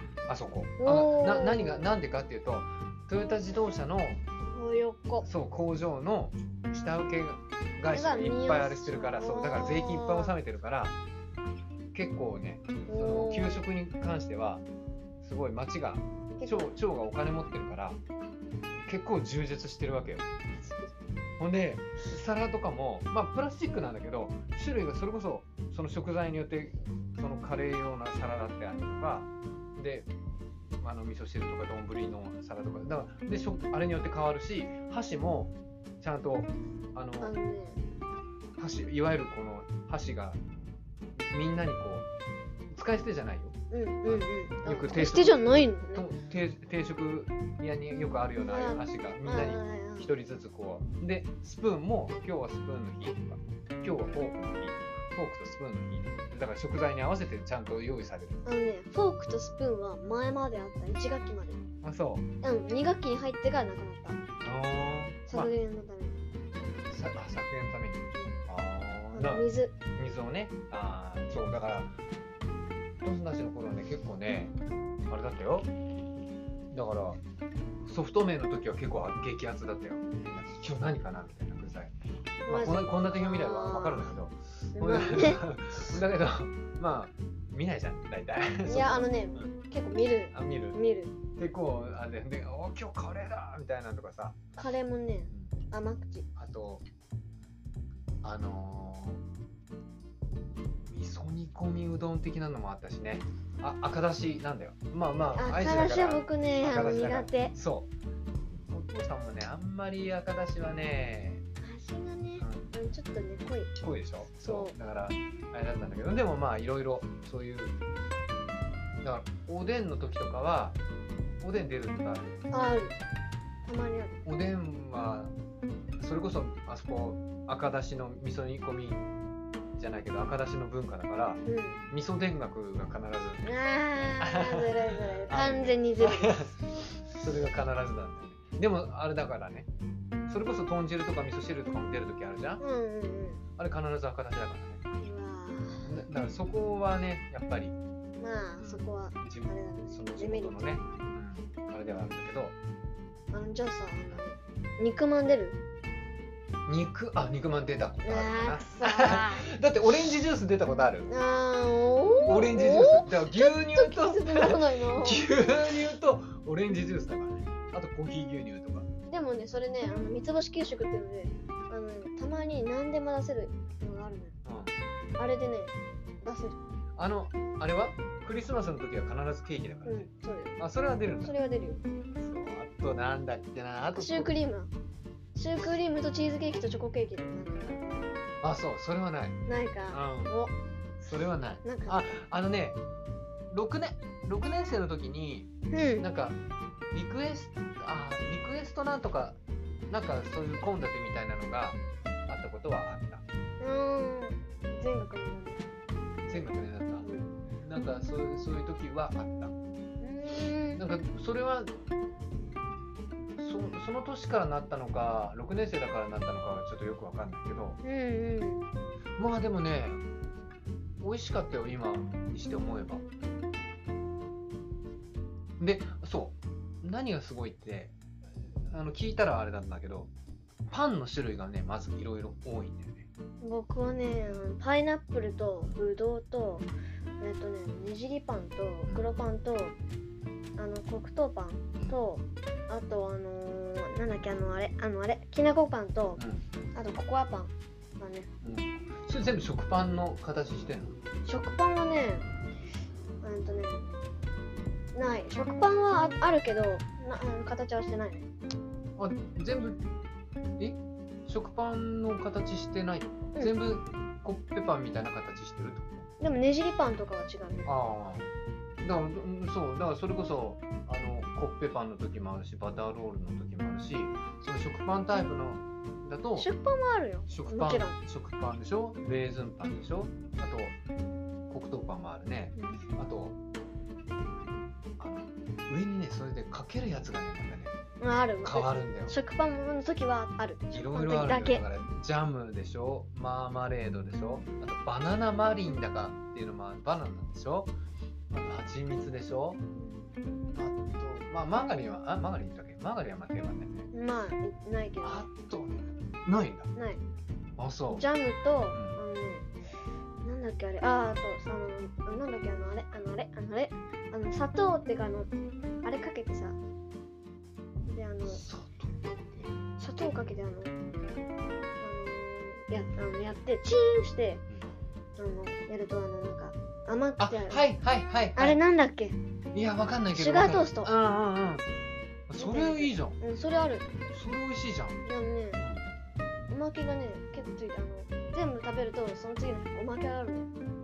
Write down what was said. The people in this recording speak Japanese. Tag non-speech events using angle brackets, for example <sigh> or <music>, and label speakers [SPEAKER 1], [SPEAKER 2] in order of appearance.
[SPEAKER 1] た、あそこ。あの
[SPEAKER 2] おー
[SPEAKER 1] な何が、なんでかっていうと、トヨタ自動車の、
[SPEAKER 2] お横
[SPEAKER 1] そう、工場の下請け会社がいっぱいあれしてるから、そう、だから税金いっぱい納めてるから、結構ね、その
[SPEAKER 2] おー
[SPEAKER 1] 給食に関してはすごい町が
[SPEAKER 2] 結
[SPEAKER 1] 町
[SPEAKER 2] 構
[SPEAKER 1] 町がお金持ってるから結構充実してるわけよほんで皿とかもまあプラスチックなんだけど種類がそれこそその食材によってそのカレー用な皿だってあるとかであの味噌汁とか丼の皿とかだからでしょあれによって変わるし箸もちゃんとあの
[SPEAKER 2] あのね
[SPEAKER 1] 箸いわゆるこの箸がみんなにこう使い捨てじゃないよ
[SPEAKER 2] うんうんうんあ
[SPEAKER 1] よく
[SPEAKER 2] 捨てじゃないのね
[SPEAKER 1] と定定食屋によくあるようなああいう箸がみんなに
[SPEAKER 2] はいはいはい
[SPEAKER 1] 一人ずつこうでスプーンも今日はスプーンの日とか今日はフォークの日フォークとスプーンの日だから食材に合わせてちゃんと用意される
[SPEAKER 2] あのねフォークとスプーンは前まであった1学期まで
[SPEAKER 1] あそう
[SPEAKER 2] うん2学期に入ってからなくなっ
[SPEAKER 1] あ
[SPEAKER 2] た
[SPEAKER 1] まあ
[SPEAKER 2] 削減のために、
[SPEAKER 1] さあ削減のためにあ
[SPEAKER 2] あ
[SPEAKER 1] ーだ
[SPEAKER 2] の水
[SPEAKER 1] 水をねあーそうだから私たちの頃はね結構ねあれだったよだからソフト麺の時は結構激アツだったよ今日何かなみたいな具材、まあ、こんなこんな手表見ればわかるんだけどほん
[SPEAKER 2] まあ
[SPEAKER 1] で <laughs> だけどまあ見ないじゃん大体
[SPEAKER 2] いやあのね
[SPEAKER 1] うん
[SPEAKER 2] 結構見る
[SPEAKER 1] あ見る
[SPEAKER 2] 見る
[SPEAKER 1] 結構あれで「お今日カレーだ!」みたいなのとかさ、
[SPEAKER 2] カレーもね甘口
[SPEAKER 1] あとあのー、味噌煮込みうどん的なのもあったしねあ赤だしなんだよまあまあ
[SPEAKER 2] あ
[SPEAKER 1] 愛知
[SPEAKER 2] から
[SPEAKER 1] だ
[SPEAKER 2] し
[SPEAKER 1] か
[SPEAKER 2] は
[SPEAKER 1] ら
[SPEAKER 2] 僕ねあ
[SPEAKER 1] 赤
[SPEAKER 2] の
[SPEAKER 1] だしだから
[SPEAKER 2] 苦手
[SPEAKER 1] そうお父さんもねあんまり赤だしはね、
[SPEAKER 2] 味がね
[SPEAKER 1] うん、
[SPEAKER 2] うんちょっとね濃い
[SPEAKER 1] 濃いでしょ
[SPEAKER 2] そう
[SPEAKER 1] だからあれだったんだけどでもまあいろいろそういうだからおでんの時とかはおでん出るとか
[SPEAKER 2] あるたまにある
[SPEAKER 1] おでんはそれこそあそこ赤だしの味噌煮込みじゃないけど赤だしの文化だから
[SPEAKER 2] うん
[SPEAKER 1] 味噌田楽が必
[SPEAKER 2] <laughs> あーずるいずる
[SPEAKER 1] <laughs>
[SPEAKER 2] い
[SPEAKER 1] ある
[SPEAKER 2] 完全にずるい
[SPEAKER 1] ずそれが必ずなんだよねでもあれだからねそれこそ豚汁とか味噌汁とかも出る時あるじゃん
[SPEAKER 2] うんうんうん
[SPEAKER 1] あれ必ず赤だしだか
[SPEAKER 2] うわ
[SPEAKER 1] らねだだからそこはねやっぱり
[SPEAKER 2] ーまあそこは
[SPEAKER 1] 自
[SPEAKER 2] あ
[SPEAKER 1] 分
[SPEAKER 2] れだね
[SPEAKER 1] その地
[SPEAKER 2] デメリ
[SPEAKER 1] 元
[SPEAKER 2] ッ
[SPEAKER 1] の
[SPEAKER 2] ト
[SPEAKER 1] ね、うん、あれではあるんだけど
[SPEAKER 2] あのじゃあさあの肉まん出る
[SPEAKER 1] 肉あ肉まん出たことあるか
[SPEAKER 2] あ
[SPEAKER 1] な
[SPEAKER 2] く
[SPEAKER 1] <laughs>
[SPEAKER 2] そー
[SPEAKER 1] だってオレンジジュース出たことある
[SPEAKER 2] あーおー
[SPEAKER 1] オレンジジュースだから牛乳
[SPEAKER 2] おー
[SPEAKER 1] と
[SPEAKER 2] ちょっとならない
[SPEAKER 1] <laughs>
[SPEAKER 2] な
[SPEAKER 1] 牛乳とオレンジジュースだからねあとコーヒー牛乳とか
[SPEAKER 2] でもねそれねあの三つ星給食っていうのであのねたまに何でも出せるのがあるのよあれでね出せる
[SPEAKER 1] あのあれはクリスマスの時は必ずケーキだか
[SPEAKER 2] う
[SPEAKER 1] らね
[SPEAKER 2] ん、そうだよ
[SPEAKER 1] あそれは出るんだ
[SPEAKER 2] それは出るよ
[SPEAKER 1] そうあとなんだっけなあと
[SPEAKER 2] シュークリームだシュークリームとチーズケーキとチョコケーキだよ
[SPEAKER 1] あそうそれはない
[SPEAKER 2] ないか
[SPEAKER 1] うん
[SPEAKER 2] お
[SPEAKER 1] それはない
[SPEAKER 2] なんか
[SPEAKER 1] ああのね6年6年生の時に
[SPEAKER 2] うん
[SPEAKER 1] なんかリクエストあリクエストなんとかなんかそういう献立みたいなのがあったことはあった
[SPEAKER 2] うん全学年だね
[SPEAKER 1] 全学年だった
[SPEAKER 2] う
[SPEAKER 1] なんかそういうそういう時はあった。
[SPEAKER 2] ん
[SPEAKER 1] なんかそれはそその年からなったのか6年生だからなったのかはちょっとよくわかんないけど
[SPEAKER 2] うんうん
[SPEAKER 1] まあでもね美味しかったよ今にして思えば。でそう何がすごいってあの聞いたらあれなんだけどパンの種類がねまずいろいろ多いんだよね。
[SPEAKER 2] 僕はねパイナップルとぶどうとえっとねねじりパンと黒パンとあの黒糖パンとあとあのーなんだっけあのあれあのあれきなこパンと
[SPEAKER 1] う
[SPEAKER 2] あとココアパンだね
[SPEAKER 1] んうん、それ全部食パンの形してんの
[SPEAKER 2] 食パンはねうんとねない食パンはああるけどなあの形はしてないね
[SPEAKER 1] あ全部え食パンの形してない、
[SPEAKER 2] うん
[SPEAKER 1] 全部コッペパンみたいな形してるってこ
[SPEAKER 2] でもねじりパンとかは違うね
[SPEAKER 1] とああだからうんそうだからそれこそあのコッペパンの時もあるしバターロールの時もあるしその食パンタイプのだと
[SPEAKER 2] 食パンはあるよ
[SPEAKER 1] 食パ
[SPEAKER 2] も
[SPEAKER 1] ン
[SPEAKER 2] ちろん
[SPEAKER 1] 食パンでしょレーズンパンでしょあと黒糖パンもあるね
[SPEAKER 2] うん
[SPEAKER 1] あとあの上にねそれでかけるやつがねなんかね
[SPEAKER 2] あある
[SPEAKER 1] 変わるんだよ
[SPEAKER 2] 食パンの時はある
[SPEAKER 1] い
[SPEAKER 2] 食パ
[SPEAKER 1] ろ
[SPEAKER 2] ン
[SPEAKER 1] い
[SPEAKER 2] の
[SPEAKER 1] ろあ
[SPEAKER 2] 時
[SPEAKER 1] る
[SPEAKER 2] だ
[SPEAKER 1] んだよだか
[SPEAKER 2] け
[SPEAKER 1] らジャムでしょマーマレードでしょあとバナナマリンだかっていうのもあるバナナでしょあと蜂蜜でしょあとまあマーガリンはあマーガリンだっけマーガリンはまあ定番だよね
[SPEAKER 2] まあないけど
[SPEAKER 1] あとないんだ
[SPEAKER 2] ない
[SPEAKER 1] あそう
[SPEAKER 2] ジャムとあのねなんだっけあれああとそのあなんだっけあのあれあのあれあのあれあの砂糖っていうかあのあれかけてさであの
[SPEAKER 1] 砂糖
[SPEAKER 2] 砂糖かけてあのあのやあのやってチーンしてあのやるとあのなんか甘
[SPEAKER 1] あ
[SPEAKER 2] くて
[SPEAKER 1] はいはいはい、はい、
[SPEAKER 2] あれなんだっけ
[SPEAKER 1] いやわかんないけど
[SPEAKER 2] シュガー
[SPEAKER 1] わかる
[SPEAKER 2] トースト
[SPEAKER 1] うんうんうんそれいいじゃん
[SPEAKER 2] うんそれある
[SPEAKER 1] それ美味しいじゃん
[SPEAKER 2] あのねおまけがね結構ついてあの全部食べるとその次の日おまけがあるね